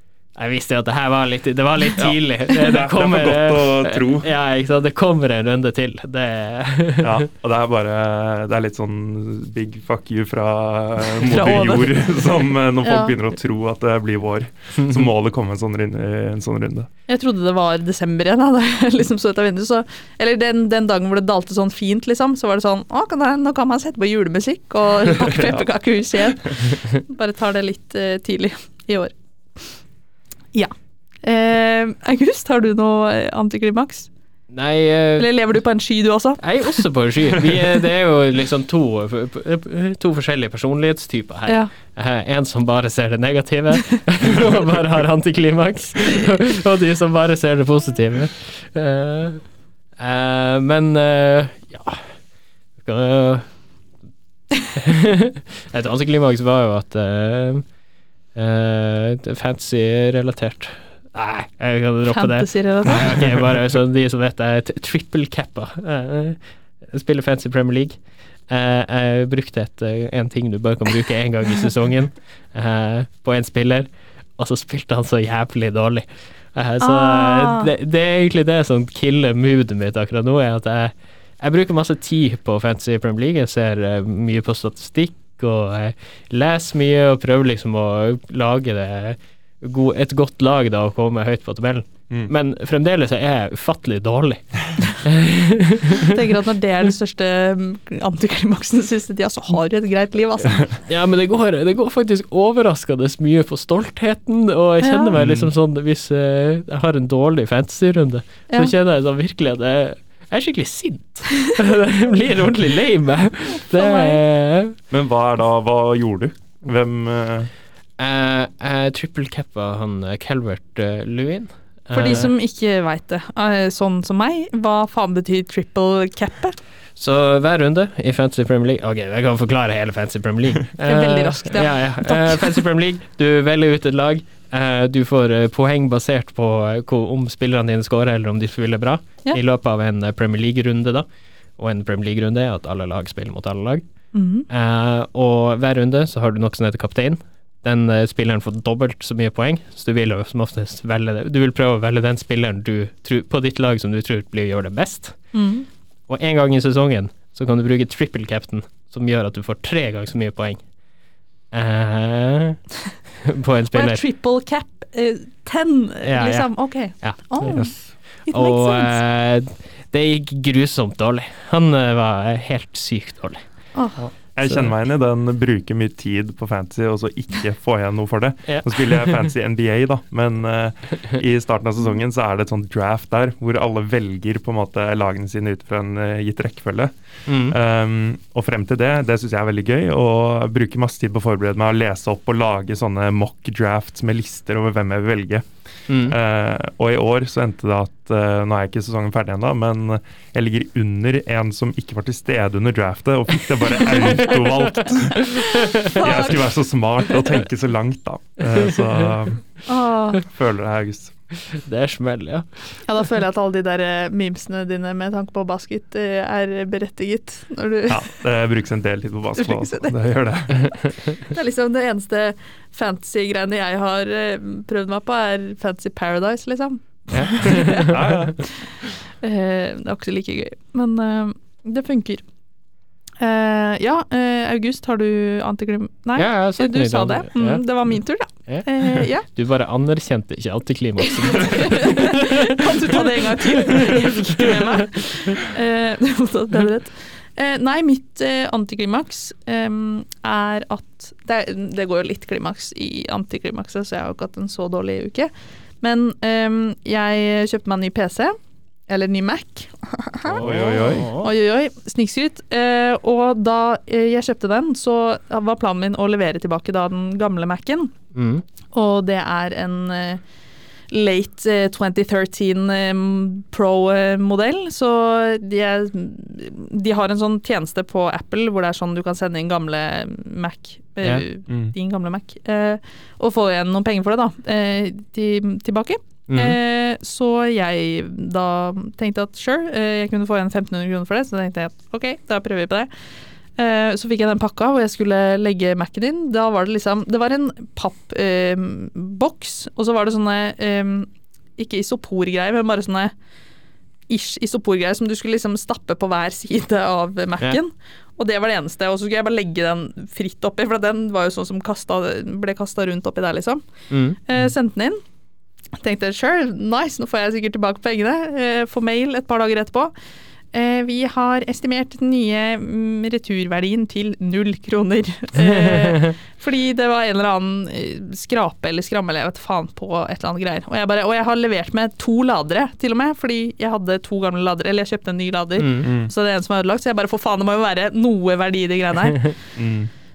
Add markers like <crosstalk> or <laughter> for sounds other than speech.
Jeg visste jo at det her var litt, det var <laughs> litt tidlig. Det, Det er for godt eh, å tro. Ja, ikke sant. Det kommer en runde til. Det <laughs> Ja, og det er bare Det er litt sånn big fuck you fra eh, Fra moder oven. jord, <laughs> som eh, når folk Ja. begynner å tro at det blir vår, så må det komme en sånn runde. En sånn runde. Jeg trodde det var desember igjen, da, da jeg <laughs> liksom så ut av vinduet. Så, eller den, den dagen hvor det dalte sånn fint, liksom, så var det sånn Å, kan jeg, nå kan man sette på julemusikk <laughs> og <laughs> pakke pepperkakehuset igjen. Bare tar det litt eh, tidlig i år. Ja. Eh, August, har du noe eh, antiklimaks? <laughs> Nei eh, Eller lever du på en sky, du også? Jeg er også på en sky. Vi er, det er jo liksom to, to forskjellige personlighetstyper her. Ja. Eh, En som bare ser det negative <laughs> og bare har antiklimaks, <laughs> og de som bare ser det positive. Eh, eh, men eh, ja Skal- <laughs> Et antiklimaks var jo at eh, eh, det er fancy-relatert Nei, jeg kan droppe det. Fantasy-relatert. Nei, ok, bare så de som vet det, jeg er t- triple cappa. Eh, jeg spiller fancy Premier League. Eh, jeg brukte et, eh, en ting du bare kan bruke én gang i sesongen, eh, på én spiller, og så spilte han så jævlig dårlig. Eh, så Ah. det, det er egentlig det som killer moodet mitt akkurat nå, er at jeg, jeg bruker masse tid på fancy Premier League. Jeg ser eh, mye på statistikk og eh, leser mye og prøver liksom å lage det god, et godt lag da og komme høyt på tabellen. Mm. Men fremdeles er jeg ufattelig dårlig. Tenker at når det er det største mm, antiklimaksen den siste tida, så har du et greit liv, altså. Ja, men det går, det går faktisk overraskende mye på stoltheten, og jeg kjenner Ja. meg liksom sånn Hvis eh, jeg har en dårlig fantasy-runde, så Ja. kjenner jeg sånn virkelig at jeg, jeg er skikkelig sint. <laughs> jeg blir ordentlig lei meg. Det er Men hva er da Hva gjorde du? Hvem eh, uh, Trippel-cappa han eh, Calvert eh, Lewin. For de Eh, som ikke veit det, eh, sånn som meg, hva faen betyr triple cappe? Så hver runde i Fantasy Premier League Ok, jeg kan forklare hele Fantasy <laughs> Premier League. er veldig raskt, ja. Eh, ja, ja. Takk. Eh, Fantasy Premier League, du velger ut et lag. eh, du får eh, poeng basert på eh, hvor- om spillerne dine scorer, eller om de spiller bra, Ja. i løpet av en eh, Premier League-runde, da. Og en Premier League-runde er at alle lag spiller mot alle lag. Mhm. Eh, og hver runde så har du noe som heter kaptein. Den eh, spilleren får dobbelt så mye poeng, så du vil jo som oftest velge det. Du vil prøve å velge den spilleren du tror, på ditt lag som du tror blir å gjøre det best. Mhm. Og en gang i sesongen så kan du bruke triple captain, som gjør at du får tre ganger så mye poeng eh, på en Hva er spiller. triple cap? Eh, ten, ja. liksom? Ok. Ja. Oh, it Og makes sense. eh, det gikk grusomt dårlig. Han eh, var helt sykt dårlig. Jeg Så- kjenner meg igjen i den bruker mye tid på fantasy og så ikke få igjen noe for det. Ja. Nå spiller jeg fantasy NBA, da, men eh, i starten av sesongen så er det et sånt draft der hvor alle velger på en måte lagene sine ut fra en eh, gitt rekkefølge. Mm. Um, og frem til det, det syns jeg er veldig gøy. Og jeg bruker masse tid på å forberede meg, å lese opp og lage sånne mock drafts med lister over hvem jeg vil velge. Mm. Eh, og i år så endte det at eh, Nå er ikke sesongen ferdig ennå, men jeg ligger under en som ikke var til stede under draftet, og fikk det bare <laughs> autovalgt. eh, Jeg skulle være så smart og tenke så langt, da. Eh, <laughs> så Åh. føler det, August. Det er smell, ja. Ja, da føler jeg at alle de der eh, memesene dine med tanke på basket eh, er berettiget. Når du, Ja, det brukes en del tid på basketball. Det også. brukes en del. Det gjør <laughs> det. Det er liksom det eneste fantasy-greiene jeg har eh, prøvd meg på, er Fantasy Paradise, liksom. ja. <laughs> Ja, ja. Eh, det er ikke like gøy, men eh, det funker. Eh, ja, eh, August, har du antiklim... Nei, <laughs> Ja, jeg har sett du den i sa det. dag. Mm, Ja. Det var min tur, da. Ja. Eh, <laughs> ja. Du bare anerkjente ikke antiklimaksen. <laughs> Kan du ta det en gang til? Jeg fikk ikke med meg. Eh, det var da bedre rett. Eh, nei, mitt eh, antiklimaks em, er at det, er, det går jo litt klimaks i antiklimakset, så jeg har jo ikke hatt en så dårlig uke. Men em, jeg kjøpte meg en ny PC, eller ny Mac, Oi, oi, oi. Oi, oi, oi. Snikskryt. Eh, og da eh, jeg kjøpte den, så var planen min å levere tilbake da den gamle Mac-en. Mm. Og det er en eh, late eh, 2013 eh, Pro-modell. Så de, er, de har en sånn tjeneste på Apple hvor det er sånn du kan sende inn gamle Mac. eh, Ja. Mm. Din gamle Mac. eh, og få igjen noen penger for det, da. eh, til- tilbake. Mhm. Eh, så jeg da tenkte at sure, eh, jeg kunne få igjen 1500 kroner for det, så tenkte jeg at ok, da prøver vi på det. Eh, så fikk jeg den pakka hvor jeg skulle legge Mac-en inn. Da var det liksom Det var en pappboks, eh, boks, og så var det sånne eh, Ikke isoporgreier, men bare sånne ish isoporgreier som du skulle liksom stappe på hver side av Mac-en. Og det var det eneste. Og så skulle jeg bare legge den fritt oppi, for den var jo sånn som kastet, ble kasta rundt oppi der, liksom. Mm. <laughs> Eh, sendte den inn. Tenkte sure, nice, nå får jeg sikkert tilbake pengene. Eh, får mail et par dager etterpå. Eh, vi har estimert den nye mm, returverdien til null kroner. Eh, fordi det var en eller annen eh, skrape eller skramme eller jeg vet faen på et eller annet greier. Og jeg, bare, og jeg har levert med to ladere, til og med, fordi jeg hadde to gamle ladere. Eller jeg kjøpte en ny lader, Mm. Mm, så det er en som er ødelagt. Så jeg bare for faen, det må jo være noe verdi i de greiene her. <laughs> mm.